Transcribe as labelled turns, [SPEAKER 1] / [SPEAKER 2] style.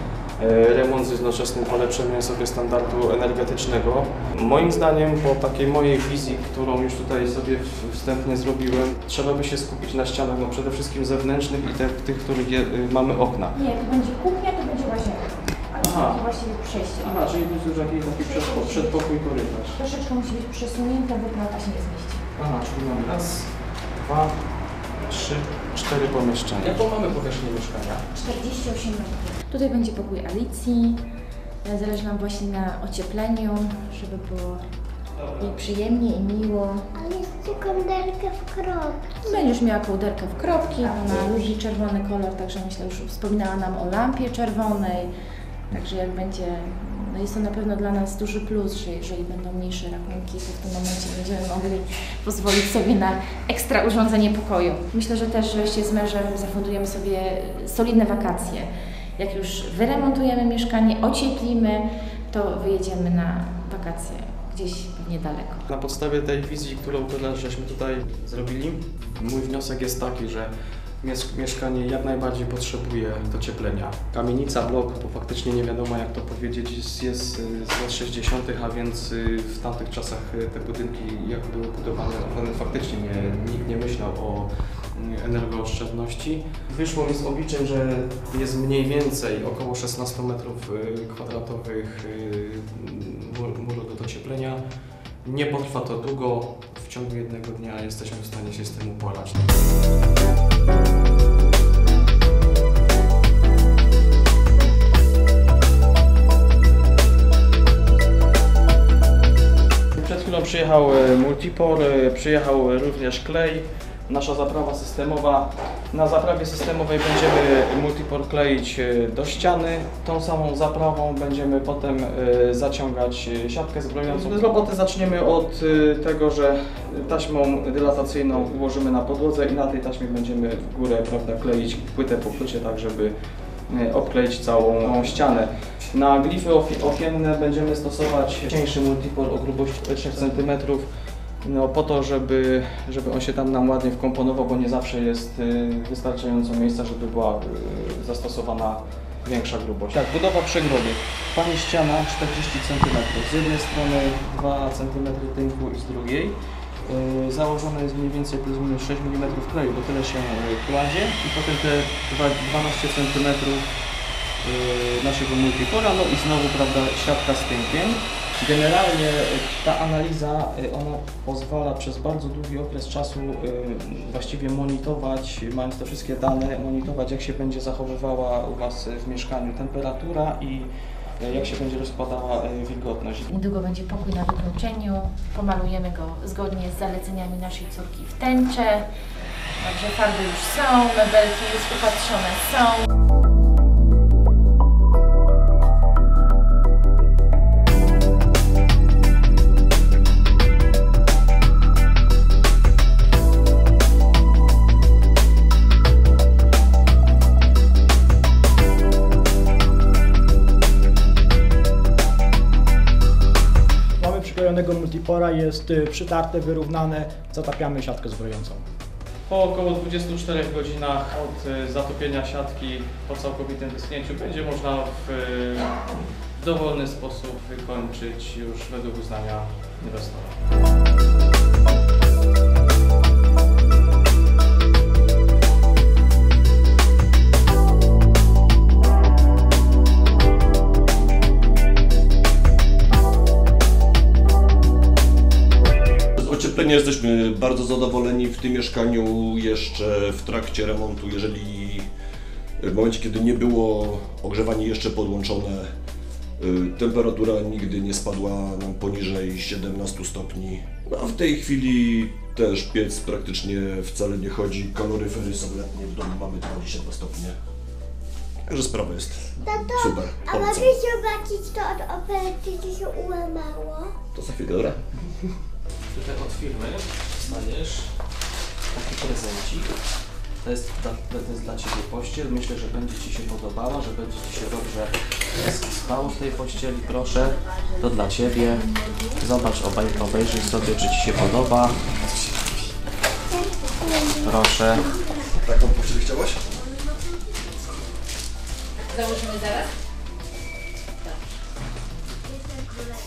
[SPEAKER 1] remont z jednoczesnym polepszeniem sobie standardu energetycznego. Moim zdaniem, po takiej mojej wizji, którą już tutaj sobie wstępnie zrobiłem, trzeba by się skupić na ścianach, no przede wszystkim zewnętrznych i te, tych, których je, y, mamy okna.
[SPEAKER 2] Nie, to będzie kuchnia, to będzie łazienka. Ale to
[SPEAKER 1] Aha.
[SPEAKER 2] takie właściwie przejście.
[SPEAKER 1] Aha, czyli to jest już jakiś taki przedpo- przedpokój, korytarz.
[SPEAKER 2] Troszeczkę musi być przesunięte, bo plata się nie zmieści.
[SPEAKER 1] Aha, czyli mamy raz, dwa, trzy, cztery pomieszczenia. Jaką mamy powierzchnię mieszkania?
[SPEAKER 2] 48 metrów. Tutaj będzie pokój Alicji. Zależy nam właśnie na ociepleniu, żeby było jej przyjemnie i miło.
[SPEAKER 3] Ale chcę konderkę w kropki.
[SPEAKER 2] Będziesz miała kołderkę w kropki, ona lubi czerwony kolor, także myślę, już wspominała nam o lampie czerwonej. Także jak będzie, no jest to na pewno dla nas duży plus, że jeżeli będą mniejsze rachunki, to w tym momencie będziemy mogli pozwolić sobie na ekstra urządzenie pokoju. Myślę, że też się z mężem zafundujemy sobie solidne wakacje. Jak już wyremontujemy mieszkanie, ocieplimy, to wyjedziemy na wakacje gdzieś pewnie daleko.
[SPEAKER 1] Na podstawie tej wizji, którą teraz żeśmy tutaj zrobili, mój wniosek jest taki, że mieszkanie jak najbardziej potrzebuje docieplenia. Kamienica, blok, bo faktycznie nie wiadomo jak to powiedzieć, jest, z lat 60., a więc y, w tamtych czasach y, te budynki jak były budowane, one faktycznie nie, nikt nie myślał o y, energooszczędności. Wyszło mi z obliczeń, że jest mniej więcej około 16 metrów y, kwadratowych mur- muru do docieplenia. Nie potrwa to długo, w ciągu jednego dnia jesteśmy w stanie się z tym uporać. Przyjechał e, Multipor, e, przyjechał również klej, nasza zaprawa systemowa. Na zaprawie systemowej będziemy Multipor kleić e, do ściany. Tą samą zaprawą będziemy potem zaciągać siatkę zbrojącą. Roboty zaczniemy od tego, że taśmą dylatacyjną ułożymy na podłodze i na tej taśmie będziemy w górę prawda, kleić płytę po płycie, tak żeby obkleić całą ścianę. Na glify okienne będziemy stosować cieńszy multipol o grubości 3 cm, no, po to, żeby, żeby on się tam nam ładnie wkomponował, bo nie zawsze jest y, wystarczająco miejsca, żeby była y, zastosowana większa grubość. Tak, budowa przegrody. Pani ściana 40 cm, z jednej strony 2 cm tynku i z drugiej. Y, Założone jest mniej więcej plus minus 6 mm kleju, bo tyle się kładzie i potem te dwa- 12 cm naszego multipora, no i znowu prawda, siatka z tynkiem. Generalnie y, ta analiza, y, ona pozwala przez bardzo długi okres czasu y, właściwie monitorować, mając te wszystkie dane, monitorować jak się będzie zachowywała u Was y, w mieszkaniu temperatura i y, jak się będzie rozkładała y, wilgotność.
[SPEAKER 2] Niedługo będzie pokój na wykończeniu. Pomalujemy go zgodnie z zaleceniami naszej córki w tęczę. Także farby już są, mebelki już upatrzone są.
[SPEAKER 4] Przyklejonego multipora, jest y, przytarte, wyrównane, zatapiamy siatkę zbrojącą.
[SPEAKER 1] Po około 24 godzinach od y, zatopienia siatki po całkowitym wyschnięciu będzie można w y, dowolny sposób wykończyć już według uznania inwestora.
[SPEAKER 5] Ocieplenia jesteśmy bardzo zadowoleni w tym mieszkaniu jeszcze w trakcie remontu, jeżeli w momencie kiedy nie było ogrzewanie jeszcze podłączone, y, temperatura nigdy nie spadła nam poniżej 17 stopni. No, a w tej chwili też piec praktycznie wcale nie chodzi, kaloryfery są letnie, w domu mamy 22 stopnie. Także sprawa jest
[SPEAKER 3] Tato,
[SPEAKER 5] super.
[SPEAKER 3] a
[SPEAKER 5] Polecam.
[SPEAKER 3] mogę zobaczyć to od operacji, co się ułamało?
[SPEAKER 5] To za chwilę, dobra?
[SPEAKER 1] tutaj od firmy dostaniesz taki prezencik. To jest, dla, to jest dla Ciebie pościel. Myślę, że będzie Ci się podobała, że będzie Ci się dobrze spało w tej pościeli. Proszę, to dla Ciebie. Zobacz, obej obejrzyj sobie, czy Ci się podoba. Proszę.
[SPEAKER 5] Taką pościel chciałaś?
[SPEAKER 2] Założymy zaraz?